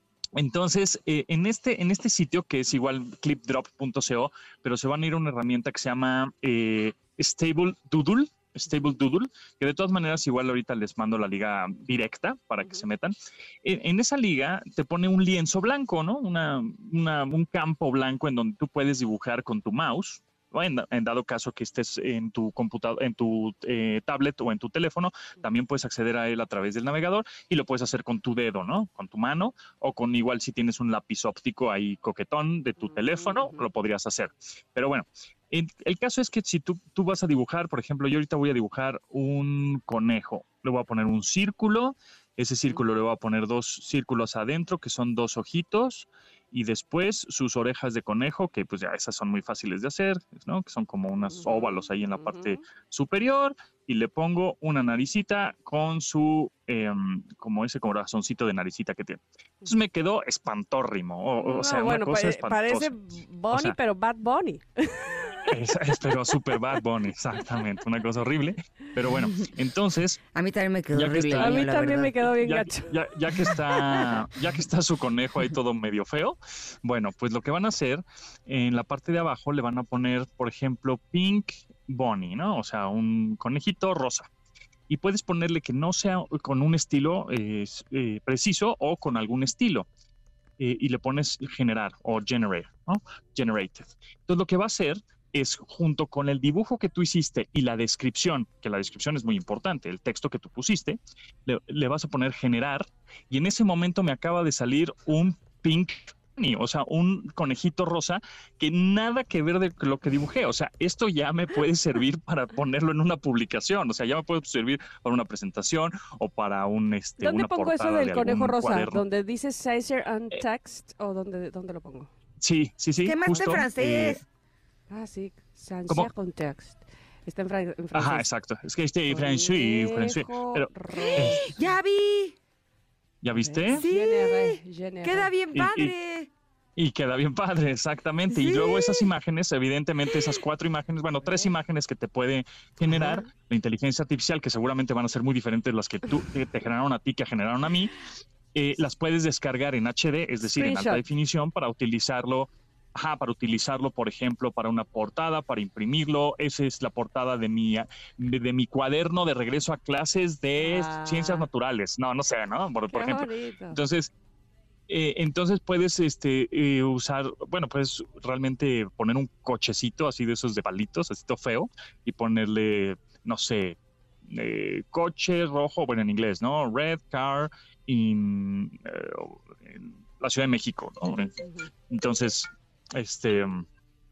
entonces, eh, en, este, en este sitio, que es igual clipdrop.co, pero se van a ir a una herramienta que se llama eh, Stable Doodle, Stable Doodle, que de todas maneras igual ahorita les mando la liga directa para que se metan. En, en esa liga te pone un lienzo blanco, ¿no? Una, una- un campo blanco en donde tú puedes dibujar con tu mouse. En, en dado caso que estés en tu computador, en tu eh, tablet o en tu teléfono, también puedes acceder a él a través del navegador y lo puedes hacer con tu dedo, ¿no? Con tu mano o con igual si tienes un lápiz óptico ahí coquetón de tu teléfono, lo podrías hacer. Pero bueno, el, el caso es que si tú, tú vas a dibujar, por ejemplo, yo ahorita voy a dibujar un conejo, le voy a poner un círculo, ese círculo le voy a poner dos círculos adentro, que son dos ojitos, y después sus orejas de conejo, que pues ya esas son muy fáciles de hacer, ¿no? Que son como unos óvalos ahí en la parte superior, y le pongo una naricita con su, em, como ese corazoncito de naricita que tiene. Entonces me quedó espantórrimo, o, o No, sea, una bueno, cosa pare- espantosa. parece Bonnie, sea, pero Bad Bunny. Es, es- pero super Bad Bunny, exactamente, una cosa horrible. Pero bueno, entonces, A mí también me quedó que horrible. está- A mí también me quedó bien ya, gacho. ya- ya que está, ya que está su conejo ahí todo medio feo, bueno, pues lo que van a hacer, en la parte de abajo le van a poner, por ejemplo, Pink Bunny, ¿no? O sea, un conejito rosa. Y puedes ponerle que no sea con un estilo eh, eh, preciso o con algún estilo. Eh, y le pones generar o generate, ¿no? Generated. Entonces lo que va a hacer es junto con el dibujo que tú hiciste y la descripción, que la descripción es muy importante, el texto que tú pusiste, le, le vas a poner generar y en ese momento me acaba de salir un pink o sea, un conejito rosa que nada que ver de lo que dibujé. O sea, esto ya me puede servir para ponerlo en una publicación. O sea, ya me puede servir para una presentación o para un este. ¿Dónde una pongo eso del de conejo rosa? cuaderno. ¿Donde dice Caesar and Text o dónde, dónde lo pongo? Sí, sí, sí. ¿Qué más de justo, eh, francés? Ah, sí, ¿Cómo? Caesar con Text. Está en, fra- en francés. Ajá, exacto. Es que este francés, francés. Pero. ¡Ya vi! ¿ya viste? Sí. Genere, genere. ¡Queda bien Y- y- padre! Y queda bien padre, exactamente. Y luego esas imágenes, evidentemente esas cuatro imágenes, bueno, tres imágenes que te puede generar la inteligencia artificial, que seguramente van a ser muy diferentes las que tú que te generaron a ti, que generaron a mí, eh, las puedes descargar en HD, es decir, en alta definición, para utilizarlo. Ajá, para utilizarlo, por ejemplo, para una portada, para imprimirlo. Esa es la portada de mi, de, de mi cuaderno de regreso a clases de Ah. ciencias naturales. No, no sé, ¿no? Por, por ejemplo. bonito. Entonces, eh, entonces puedes este, eh, usar, bueno, puedes realmente poner un cochecito así de esos de palitos, así todo feo, y ponerle, no sé, eh, coche rojo, bueno, en inglés, ¿no? Red car in, eh, en la Ciudad de México, ¿no? Entonces, este,